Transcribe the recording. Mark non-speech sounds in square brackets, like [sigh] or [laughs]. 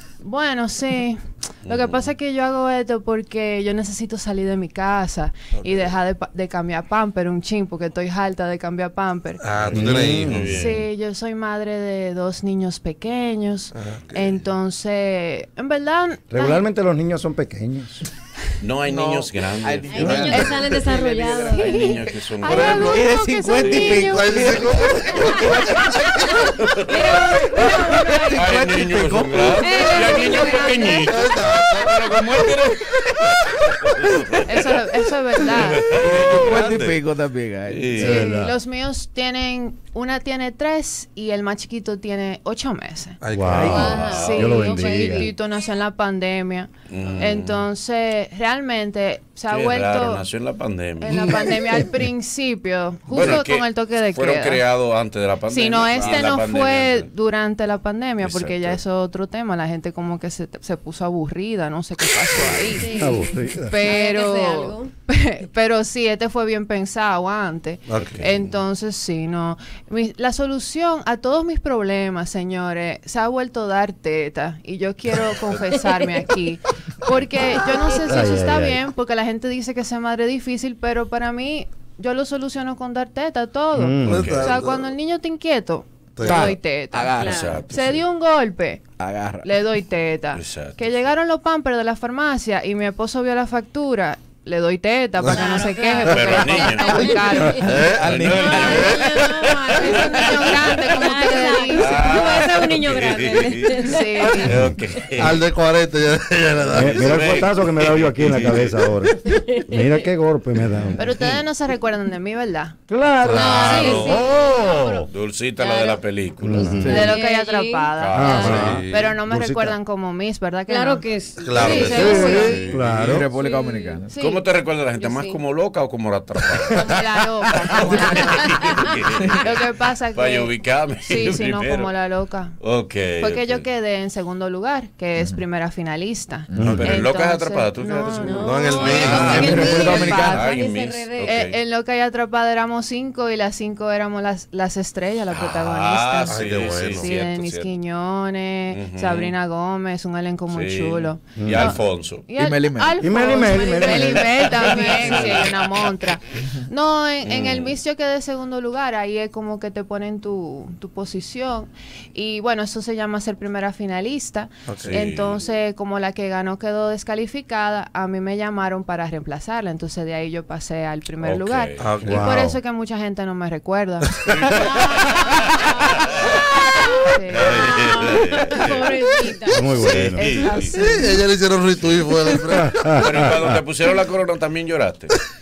bueno, sí. Lo que pasa es que yo hago esto porque yo necesito salir de mi casa y dejar de, pa- de cambiar pamper un chin, porque estoy harta de cambiar pamper. Ah, tú tienes hijos. Sí, yo soy madre de dos niños pequeños. Ah. Entonces, en verdad... Regularmente los niños son pequeños. No hay No. niños grandes. Hay Hay niños que salen desarrollados. Hay niños que son [laughs] Hay grandes. algunos y de que son 50 y dice, Hay niños que son grandes. Hay niños pequeñitos. Pero como él Eso, eso es verdad. Cincuenta y pico también hay. Sí. Los míos tienen, una tiene tres y el más chiquito tiene ocho meses. Ay, Wow. Ajá. Sí, Dios lo un bendiga. chiquitito nació en la pandemia. Mm. Entonces, realmente se ha Qué vuelto raro, nació en la pandemia. en la pandemia al [laughs] principio, justo Bueno, con el toque de Fueron queda. creados antes de la pandemia. Si no, este en la no pandemia, fue durante la pandemia, porque ya es otro tema. La gente como que se, se puso aburrida, no sé qué pasó ahí. Sí. [laughs] Aburrida. Pero, [laughs] pero sí, este fue bien pensado antes. Entonces, sí, no. Mi- la solución a todos mis problemas, señores, se ha vuelto dar teta. Y yo quiero confesarme aquí. Porque yo no sé si Ay, eso ay, está ay. bien, porque la gente dice que ser madre es difícil, pero para mí, yo lo soluciono con dar teta todo. Mm. O sea, cuando el niño está inquieto, le Claro. doy teta. Agarra. Exacto, Se sí. dio un golpe, Agarra. le doy teta. Exacto, que sí. llegaron los pampers de la farmacia y mi esposo vio la factura, le doy teta para que no se queje porque Pero niño. está muy caro. [laughs] ¿Eh? Al niño. Un niño grande, como ustedes dicen. Es un niño grande. [laughs] Sí. Ok. [laughs] Al de 40 ya, ya le da. Mira el fuetazo que me he dado yo aquí en la cabeza ahora. [laughs] Mira qué golpe me he dado. Pero ustedes no se recuerdan de mí, ¿verdad? Claro. Claro. Sí, sí. Oh. Dulcita la de la película. Ujú. De lo que hay Sí. atrapada. Ah, sí. Pero no me Dulcita. recuerdan como Miss, ¿verdad que Claro no? que sí. Claro Sí, que sí. Claro. República Dominicana. Sí. ¿Cómo te recuerda la gente? Yo ¿Más sí. como loca o como la atrapada? Como la loca. como la loca. Lo que pasa Para yo que... ubicarme. Sí, sí, no, como la loca. Ok. Porque ok. yo quedé en segundo lugar, que es primera finalista. No, pero en loca es atrapada. ¿Tú quedaste no, segundo? No, en el No, mío. Ah, en en el. Ok. Eh, en Loca y Atrapada éramos cinco y las cinco éramos las, las estrellas, las Ah, protagonistas. sí, Ay, qué bueno. sí, Sí, cierto, Denis cierto. Quiñones, Ujú. Sabrina Gómez, un elenco muy Sí. chulo. Y No, Alfonso. Y, al- Meli Mel. Alfonso, Y Meli Mel, Meli Meli Mel, también, sí, una montra. No, en, en Mm. el Miss yo quedé segundo lugar, ahí es como que te ponen tu, tu posición. Y bueno, eso se llama ser primera finalista. Entonces, como la que ganó quedó descalificada, a mí me llamaron para reemplazarla. Entonces, de ahí yo pasé al primer lugar. Ah. Y por eso es que mucha gente no me recuerda. [laughs] Sí. [laughs] Pobrecita. Muy bueno. Sí, ella le hicieron retweet fue. [laughs] Pero cuando te pusieron la corona también lloraste.